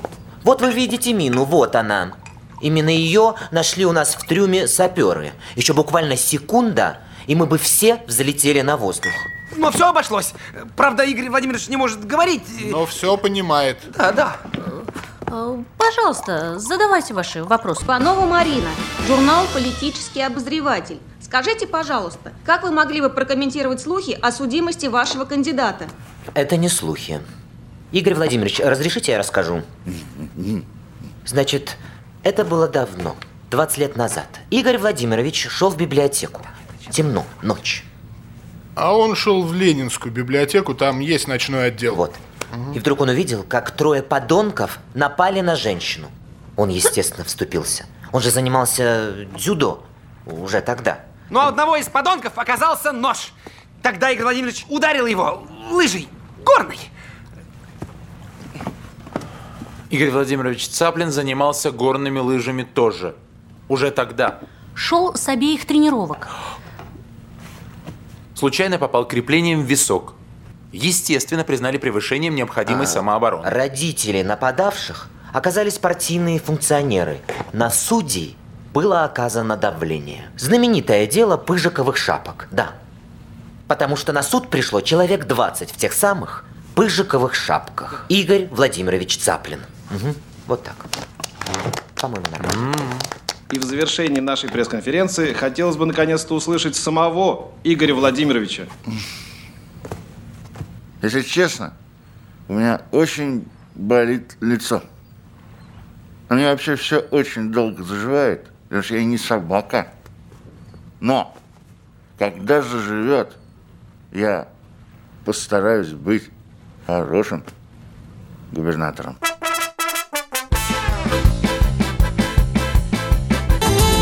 Вот вы видите мину, вот она. Именно ее нашли у нас в трюме саперы. Еще буквально секунда, и мы бы все взлетели на воздух. Но все обошлось. Правда, Игорь Владимирович не может говорить. Но все понимает. Да, да. Э, Пожалуйста, задавайте ваши вопросы. Панова Марина, журнал «Политический обозреватель». Скажите, пожалуйста, как вы могли бы прокомментировать слухи о судимости вашего кандидата? Это не слухи. Игорь Владимирович, разрешите я расскажу? Значит, это было давно, 20 лет назад. Игорь Владимирович шел в библиотеку. Темно, ночь. А он шел в Ленинскую библиотеку, там есть ночной отдел. Вот. И вдруг он увидел, как трое подонков напали на женщину. Он, естественно, вступился. Он же занимался дзюдо уже тогда. Но у одного из подонков оказался нож. Тогда Игорь Владимирович ударил его лыжей горной. Игорь Владимирович Цаплин занимался горными лыжами тоже. Уже тогда. Шел с обеих тренировок. Случайно попал креплением в висок. Естественно, признали превышением необходимой А, самообороны. Родители нападавших оказались партийные функционеры. На судей было оказано давление. Знаменитое дело пыжиковых шапок, да. Потому что на суд пришло человек 20 в тех самых пыжиковых шапках. Игорь Владимирович Цаплин. Мгм, Вот так. По-моему, нормально. И в завершении нашей пресс-конференции хотелось бы наконец-то услышать самого Игоря Владимировича. Если честно, у меня очень болит лицо. У меня вообще все очень долго заживает, потому что я не собака. Но, когда заживет, я постараюсь быть хорошим губернатором.